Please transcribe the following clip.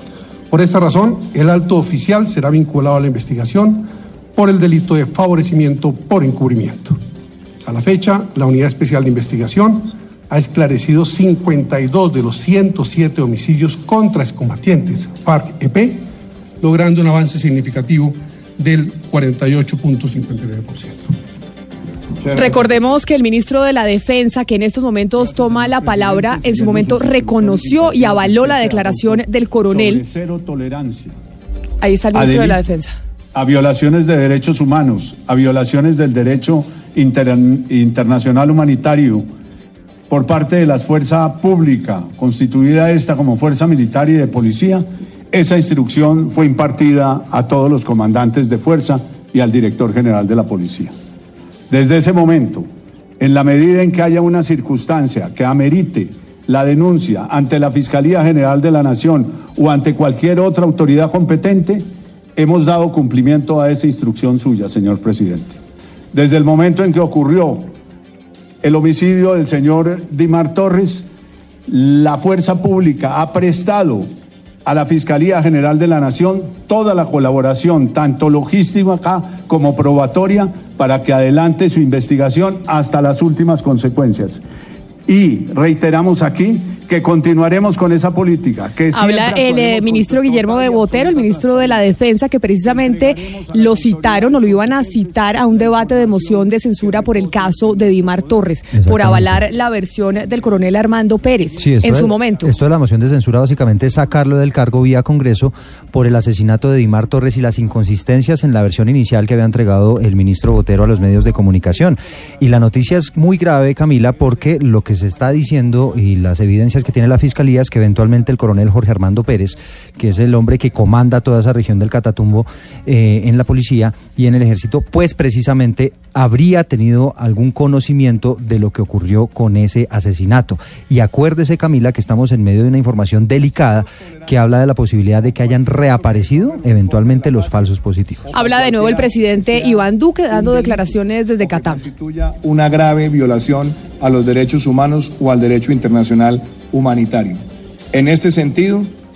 Por esta razón, el alto oficial será vinculado a la investigación por el delito de favorecimiento por encubrimiento. A la fecha, la Unidad Especial de Investigación ha esclarecido 52 de los 107 homicidios contra excombatientes FARC-EP logrando un avance significativo del 48.59%. Recordemos que el ministro de la Defensa, que en estos momentos toma la palabra, en su momento reconoció y avaló la declaración del coronel. Cero tolerancia. Ahí está el ministro de la Defensa. A violaciones de derechos humanos, a violaciones del derecho internacional humanitario por parte de la fuerza pública, constituida esta como fuerza militar y de policía, esa instrucción fue impartida a todos los comandantes de fuerza y al director general de la policía. Desde ese momento, en la medida en que haya una circunstancia que amerite la denuncia ante la Fiscalía General de la Nación o ante cualquier otra autoridad competente, hemos dado cumplimiento a esa instrucción suya, señor presidente. Desde el momento en que ocurrió el homicidio del señor Dimar Torres, la fuerza pública ha prestado a la Fiscalía General de la Nación toda la colaboración, tanto logística como probatoria, para que adelante su investigación hasta las últimas consecuencias. Y reiteramos aquí que continuaremos con esa política. Que Habla el eh, ministro Guillermo de Botero, el ministro de la Defensa, que precisamente lo citaron o lo iban a citar a un debate de moción de censura por el caso de Dimar Torres, por avalar la versión del coronel Armando Pérez en su momento. Esto de la moción de censura básicamente es sacarlo del cargo vía Congreso por el asesinato de Dimar Torres y las inconsistencias en la versión inicial que había entregado el ministro Botero a los medios de comunicación. Y la noticia es muy grave, Camila, porque lo que se está diciendo y las evidencias que tiene la Fiscalía es que eventualmente el coronel Jorge Armando Pérez, que es el hombre que comanda toda esa región del Catatumbo eh, en la policía y en el ejército, pues precisamente habría tenido algún conocimiento de lo que ocurrió con ese asesinato. Y acuérdese, Camila, que estamos en medio de una información delicada que habla de la posibilidad de que hayan reaparecido eventualmente los falsos positivos. Habla de nuevo el presidente Iván Duque dando declaraciones desde Qatar. Una grave violación a los derechos humanos o al derecho internacional humanitario. En este sentido,